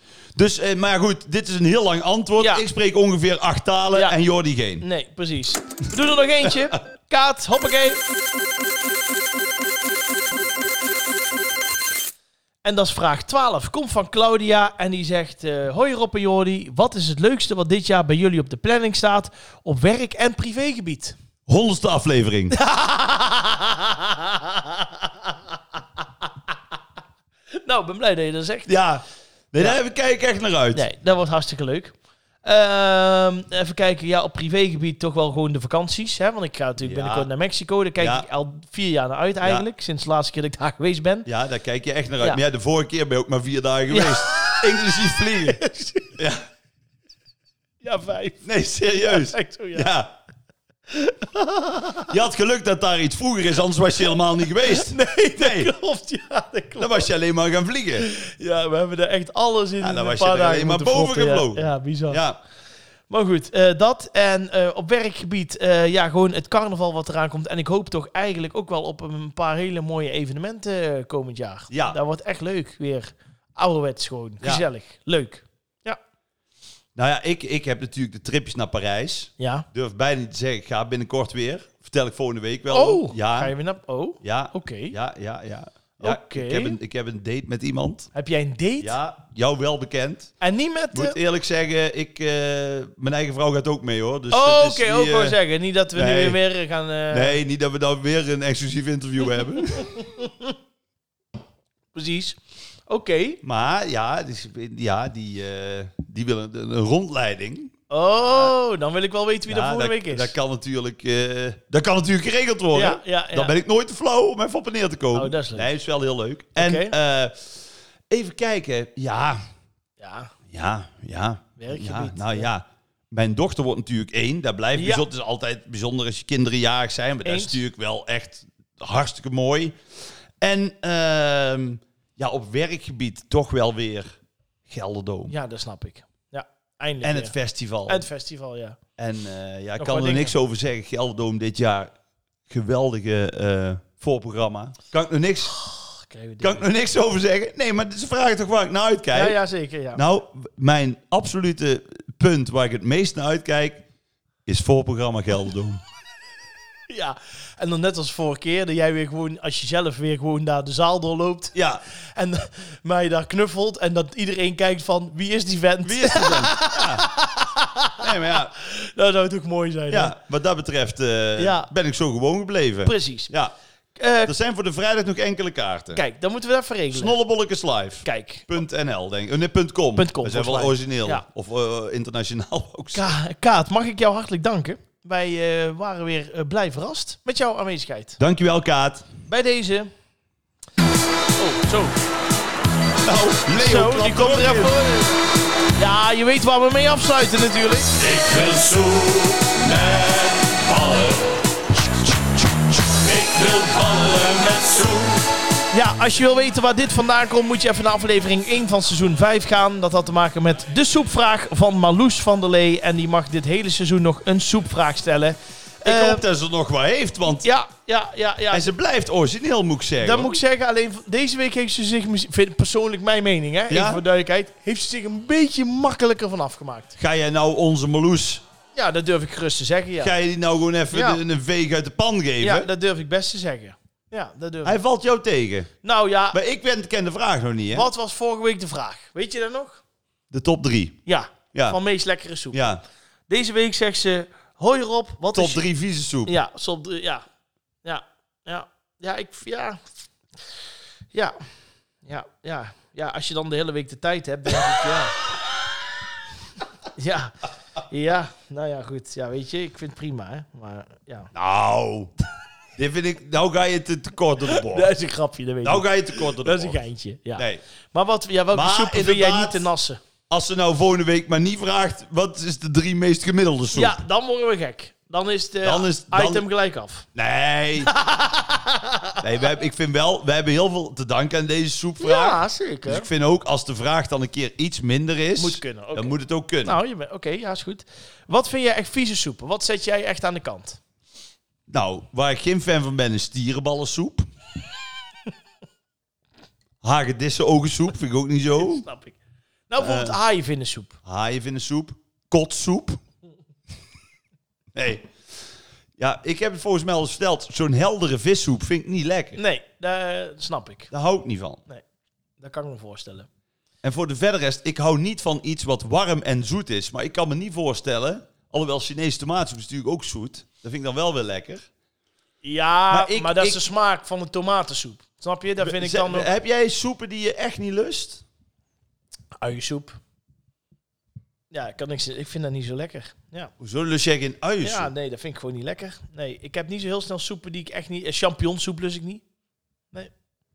Dus, eh, maar goed, dit is een heel lang antwoord. Ja. Ik spreek ongeveer acht talen Ja. en Jordi geen. Nee, precies. We doen er nog eentje. Kaat, hoppakee. En dat is vraag 12. Komt van Claudia en die zegt... eh, Hoi Rob en Jordi, wat is het leukste wat dit jaar bij jullie op de planning staat... op werk- en privégebied? Honderdste aflevering. nou, ik ben blij dat je dat zegt. ja, nee, daar heb ik- kijk ik echt naar uit. Nee, dat wordt hartstikke leuk. Ehm, even kijken, ja, op privégebied toch wel gewoon de vakanties. Hè? Want ik ga natuurlijk Ja. binnenkort naar Mexico. Daar kijk Ja. ik al vier jaar naar uit eigenlijk. Sinds de laatste keer dat ik daar geweest ben. Ja, daar kijk je echt naar uit. Ja. Maar ja, de vorige keer ben je ook maar vier dagen Ja. geweest. Inclusief vliegen. ja. Ja, vijf. Nee, serieus. Echt zo, ja. Dus- Ja. Je had geluk dat daar iets vroeger is, anders was je helemaal niet geweest. Nee, nee. Klopt, ja, dat klopt. Dan was je alleen maar gaan vliegen. Ja, we hebben er echt alles in. dan een was je paar dagen er nou, alleen maar moeten boven vlotten, ja. gevlogen. Ja, bizar. Ja. Maar goed, eh, dat. En eh, op werkgebied, eh, ja, gewoon het carnaval wat eraan komt. En ik hoop toch eigenlijk ook wel op een paar hele mooie evenementen eh, komend jaar. Ja. Dat wordt echt leuk weer. Ouderwets gewoon. Ja. Gezellig. Leuk. Ja. Nou ja, ik, ik heb natuurlijk de tripjes naar Parijs. Ja. Durf bijna niet te zeggen, ik ga binnenkort weer. Vertel ik volgende week wel. Oh, ja. ga je weer naar... Oh, Ja. Oké. Ja, ja, ja. ja Oké. ik, heb een, ik heb een date met iemand. heb jij een date? Ja, jou wel bekend. En niet met... Ik moet de... eerlijk zeggen, ik, eh, mijn eigen vrouw gaat ook mee hoor. Dus Oh, dat oké. is niet, ook eh, wel zeggen. Niet dat we nee. nu weer weer gaan... eh, Nee, niet dat we dan weer een exclusief interview hebben. Precies. Oké. Maar ja, dus, ja die, eh, die willen een, een rondleiding. Oh, dan wil ik wel weten wie Ja, dat dat, volgende week is. Dat kan, natuurlijk, eh, dat kan natuurlijk geregeld worden. Ja, ja, ja. Dan ben ik nooit te flauw om even op en neer te komen. Oh, dat is leuk. Nee, is wel heel leuk. En Oké. eh, even kijken. Ja, Ja. ja, ja. Werkgebied, Ja, nou ja. Mijn dochter wordt natuurlijk één. Dat blijft Ja. bijzonder. Het is altijd bijzonder als je kinderen jarig zijn. Maar dat is Eens. natuurlijk wel echt hartstikke mooi. En ehm, ja, op werkgebied toch wel weer Gelderdoom. Ja, dat snap ik. Ja, eindelijk en weer. het festival. En het festival, ja. en eh, ja, ik Nog kan er wat niks over zeggen. Gelderdoom dit jaar. Geweldige eh, voorprogramma. Kan ik, er niks, Ach, krijgen we dit kan ik er niks over zeggen? Nee, maar ze vragen toch waar ik naar uitkijk? Ja, ja, zeker. Ja. Nou, w- mijn absolute punt waar ik het meest naar uitkijk is voorprogramma Gelderdoom. ja. En dan net als vorige keer, dat jij weer gewoon, als je zelf weer gewoon daar de zaal doorloopt Ja, en mij daar knuffelt en dat iedereen kijkt van, wie is die vent? wie is dat dan? Ja. Nee, maar ja, Dat zou natuurlijk mooi zijn. hè? ja wat dat betreft eh, Ja. ben ik zo gewoon gebleven. Precies. Ja, Eh, er zijn voor de vrijdag nog enkele kaarten. kijk, dan moeten we dat even regelen. Snollebollekeslive. Kijk. .nl, denk ik. Oh, nee, .com. Punt com, We zijn volgens wel mij. origineel. Ja. Of eh, internationaal ook. Ka- Kaat, mag ik jou hartelijk danken. Wij eh, waren weer eh, blij verrast met jouw aanwezigheid. Dankjewel, Kaat. Bij deze. Oh, zo. Nou, Leo, Zo, die komt er even. voor. Ja, je weet waar we mee afsluiten natuurlijk. Ik wil zoen met ballen. Ik wil ballen met zoen. Ja, als je wil weten waar dit vandaan komt, moet je even naar aflevering 1 van seizoen 5 gaan. Dat had te maken met de soepvraag van Marloes van der Lee. En die mag dit hele seizoen nog een soepvraag stellen. Ik Eh, hoop dat ze er nog wat heeft, want... Ja, ja, ja, ja. En ze blijft origineel, moet ik zeggen. Dat moet ik zeggen, alleen v- deze week heeft ze zich, mis- vind ik persoonlijk mijn mening, hè, even Ja? voor duidelijkheid, heeft ze zich een beetje makkelijker van afgemaakt. Ga jij nou onze Marloes, Ja, dat durf ik gerust te zeggen, ja. ga je die nou gewoon even Ja. de- een veeg uit de pan geven? Ja, dat durf ik best te zeggen. Ja, dat durf ik. Hij valt jou tegen. Nou ja, Maar ik ben, ken de vraag nog niet, hè? wat was vorige week de vraag? Weet je dat nog? De top drie. Ja, Ja. van meest lekkere soep. Ja, Deze week zegt ze, hoi Rob, wat top is... je- drie vieze soep. Ja, top drie, ja. Ja, ja. Ja, ik... Ja. Ja. Ja, ja. Ja, als je dan de hele week de tijd hebt, denk ik, ja. Ja. Ja, nou ja, goed. Ja, weet je, ik vind het prima, hè. Maar, ja. Nou, dit vind ik... Nou ga je te tekort door de bocht. Dat is een grapje, dat weet Nou ik. ga je tekort door de Dat is bocht. een geintje, ja. Nee. Maar wat, ja, welke Maar soep vind jij niet inderdaad- te nassen? Als ze nou volgende week maar niet vraagt... Wat is de drie meest gemiddelde soep? Ja, dan worden we gek. Dan is het eh, Dan is- dan- item gelijk af. Nee. nee, wij, ik vind wel... We hebben heel veel te danken aan deze soepvraag. Ja, Dus zeker. ik vind ook, als de vraag dan een keer iets minder is... Moet kunnen, oké. Dan moet het ook kunnen. Nou, Nou, je bent- oké, ja, is goed. Wat vind jij echt vieze soepen? Wat zet jij echt aan de kant? Nou, waar ik geen fan van ben, is stierenballensoep. Hagedissen ogensoep vind ik ook niet zo. Snap ik. Nou, bijvoorbeeld haaien vinden soep. Haaien vinden soep. Kotsoep. Nee. Ja, ik heb het volgens mij al eens verteld. Zo'n heldere vissoep vind ik niet lekker. Nee, dat snap ik. Daar hou ik niet van. Dat kan ik me voorstellen. En voor de verder rest, ik hou niet van iets wat warm en zoet is. Maar ik kan me niet voorstellen, alhoewel Chinese tomaatsoep is natuurlijk ook zoet. Dat vind ik dan wel weer lekker. Ja, maar, Maar ik- dat ik- is de smaak van de tomatensoep. Snap je? Dat vind ik Ze- dan ook... Heb jij soepen die je echt niet lust? Uiensoep. Ja, ik kan niks... Ik vind dat niet zo lekker. Ja. Hoezo lust jij geen uiensoep? ja, nee, dat vind ik gewoon niet lekker. Nee, ik heb niet zo heel snel soepen die ik echt niet... Eh, champignonsoep lust ik niet. Nee.